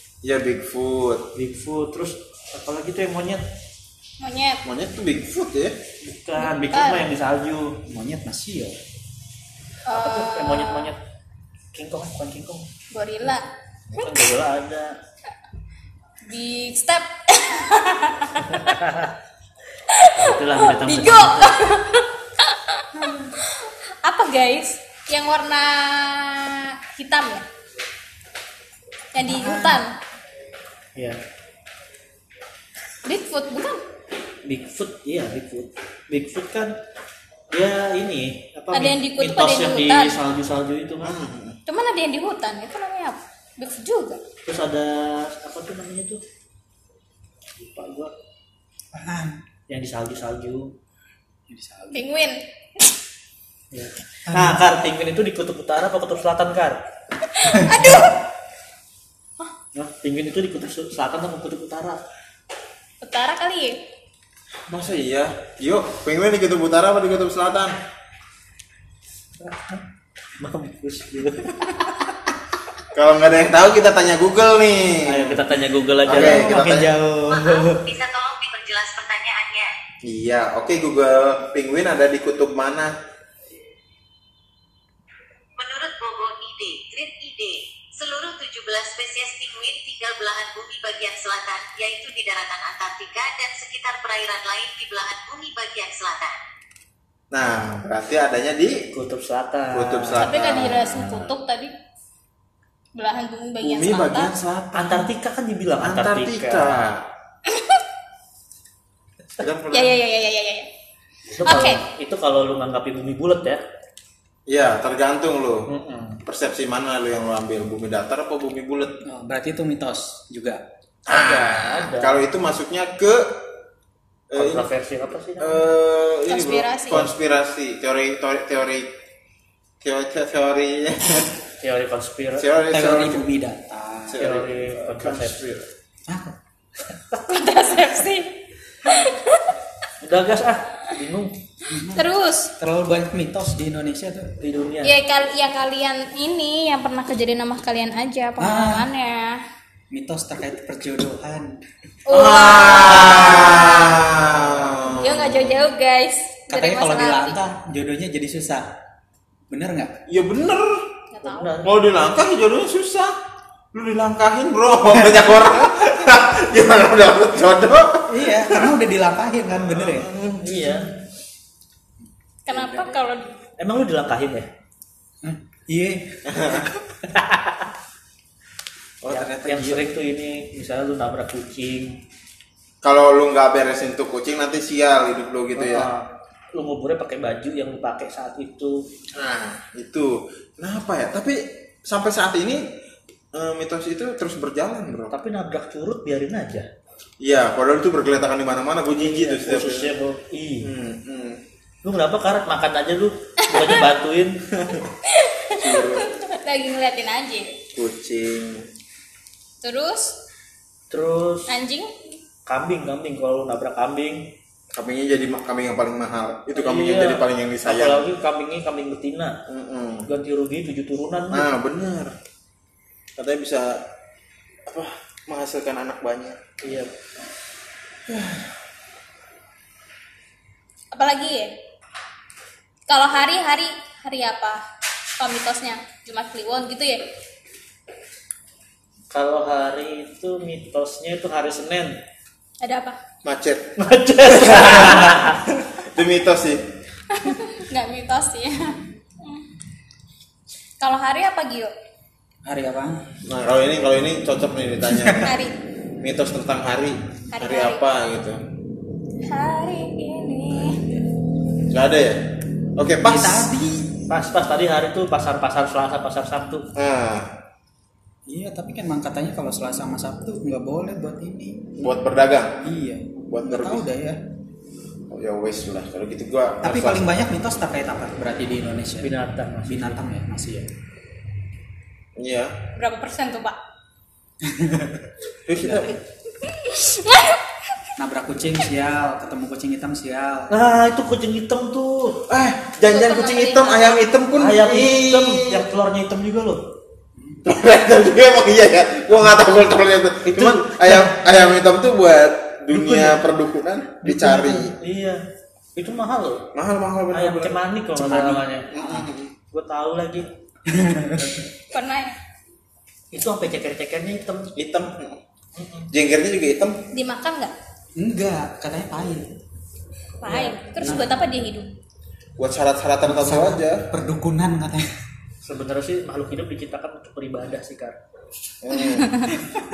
Ya Bigfoot. Bigfoot terus apalagi tuh yang monyet Monyet. Monyet tuh Bigfoot ya. bukan Bigfoot mah yang di salju monyet masih ya apa tuh eh, yang monyet-monyet King Kong bukan King Kong gorila. bukan gorila ada Big step. itulah binatang Bigo. Apa guys? Yang warna hitam ya? Yang di hutan. ya Bigfoot bukan? Bigfoot iya Bigfoot Bigfoot kan dia ini apa Ada yang di kutub, mitos ada yang yang di di hutan. salju-salju itu kan Cuman ada yang di hutan. Itu namanya apa? Bigfoot juga. terus ada apa tuh namanya tuh lupa gua Apaan? yang di salju-salju Jadi salah. Penguin. ya. nah kar penguin itu di kutub utara apa kutub selatan kar Aduh. nah, penguin itu di kutub selatan atau kutub utara Utara kali ya? Masa iya? Yuk, penguin di kutub utara apa di kutub selatan? mampus gitu Kalau nggak ada yang tahu kita tanya Google nih. ayo kita tanya Google aja Oke, lah kita makin tanya. jauh Maaf, bisa tolong diperjelas pertanyaannya. Iya, oke Google. Penguin ada di kutub mana? Bumi bagian selatan, yaitu di daratan Antartika dan sekitar perairan lain di belahan bumi bagian selatan. Nah, berarti adanya di kutub selatan kutub selatan. Tapi kan dijelasin kutub tadi. Belahan bumi bagian Bumi selatan. bagian selatan. Antartika kan dibilang Antartika. Antartika, pernah- Ya ya ya ya ya ya. Itu kalau Oke. itu kalau lu nganggapi bumi bulat ya Iya, tergantung lo. Mm-mm. Persepsi mana lo yang lo ambil? Bumi datar apa bumi bulat? Oh, berarti itu mitos juga. ada ada Kalau itu masuknya ke eh, kontroversi apa sih eh, ini bro, Konspirasi. konspirasi, teori teori teori teori teori teori konspirasi teori Teori bumi datar. teori kontrasepsi Apa? Kontrasepsi. udah gas ah bingung Terus Terlalu banyak mitos di Indonesia tuh. di dunia ya kal ya kalian ini yang pernah kejadian sama kalian aja pengalamannya. Mitos terkait perjodohan. Ah. Ya nggak jauh-jauh guys. Katanya kalau dilangkah jodohnya jadi susah. Bener nggak? Ya bener. Mau dilangkah jodohnya susah. Lu dilangkahin bro, banyak orang. Gimana udah dapet jodoh? Iya, karena udah dilangkahin kan, bener ya? iya Kenapa kalau emang lu dilangkahin ya Hah? Iya. Oh yang, ternyata yang gitu. sering tuh ini misalnya lu nabrak kucing Kalau lu nggak beresin tuh kucing nanti sial hidup lu gitu ya. Ah, lu nguburnya pakai baju yang lu pakai saat itu Nah itu kenapa ya? Tapi sampai saat ini eh, mitos itu terus berjalan bro. tapi nabrak curut biarin aja Iya, padahal itu bergeletakan di mana-mana. Gue jijik tuh setiap. khususnya bro ih Hmm, hmm. lu kenapa karet makan aja lu bukannya bantuin lagi ngeliatin aja? Kucing. Terus terus anjing? kambing kambing kalau lu nabrak kambing Kambingnya jadi kambing yang paling mahal. Itu kambingnya Iya. jadi paling yang disayang. apalagi kambingnya kambing betina Mm-mm. ganti rugi tujuh turunan. Nah bener. Katanya bisa apa menghasilkan anak banyak. iya Apalagi ya? Kalau hari hari hari apa? Apa mitosnya? Jumat Kliwon gitu ya? kalau hari itu mitosnya itu hari Senin Ada apa? Macet. macet Itu mitos sih. Nggak mitos ya. Kalau hari apa Gio? Hari apa? Nah kalau ini kalau ini cocok nih ditanya. Hari mitos tentang hari. Hari, Hari-hari. apa gitu. hari ini. Gak ada ya? Oke pas. Tadi. pas pas tadi hari itu pasar pasar Selasa pasar Sabtu Nah, Iya, tapi kan emang katanya kalau Selasa sama Sabtu nggak boleh buat ini. buat berdagang. Iya. Buat Nggak tahu dah ya. Oh, ya wes lah kalau gitu gua. Tapi paling banyak mitos terkait apa? Berarti di Indonesia. binatang Binatang ya masih ya. Iya. Berapa persen tuh Pak? Terus kita Nabrak kucing sial, ketemu kucing hitam sial. nah itu kucing hitam tuh. Eh jangan kucing hitam, ayam hitam pun ayam hitam. Yang telurnya hitam juga loh. Hitam juga emang iya ya. Gua nggak tahu kalau telurnya itu. Itu- Cuman ayam ayam hitam tuh buat dunia perdukunan dicari. iya. Itu mahal loh. Mahal mahal bener ayam bener. cemanik kalau nggak namanya. Gue tahu lagi Pernah ya? itu sampai ceker-cekernya hitam Hitam. Jenggernya juga hitam. Dimakan nggak? Enggak, katanya pahit. Pahit. Terus buat apa dia hidup? Buat syarat-syarat tertentu aja. Perdukunan katanya. sebenarnya sih makhluk hidup diciptakan untuk beribadah sih kar Hmm.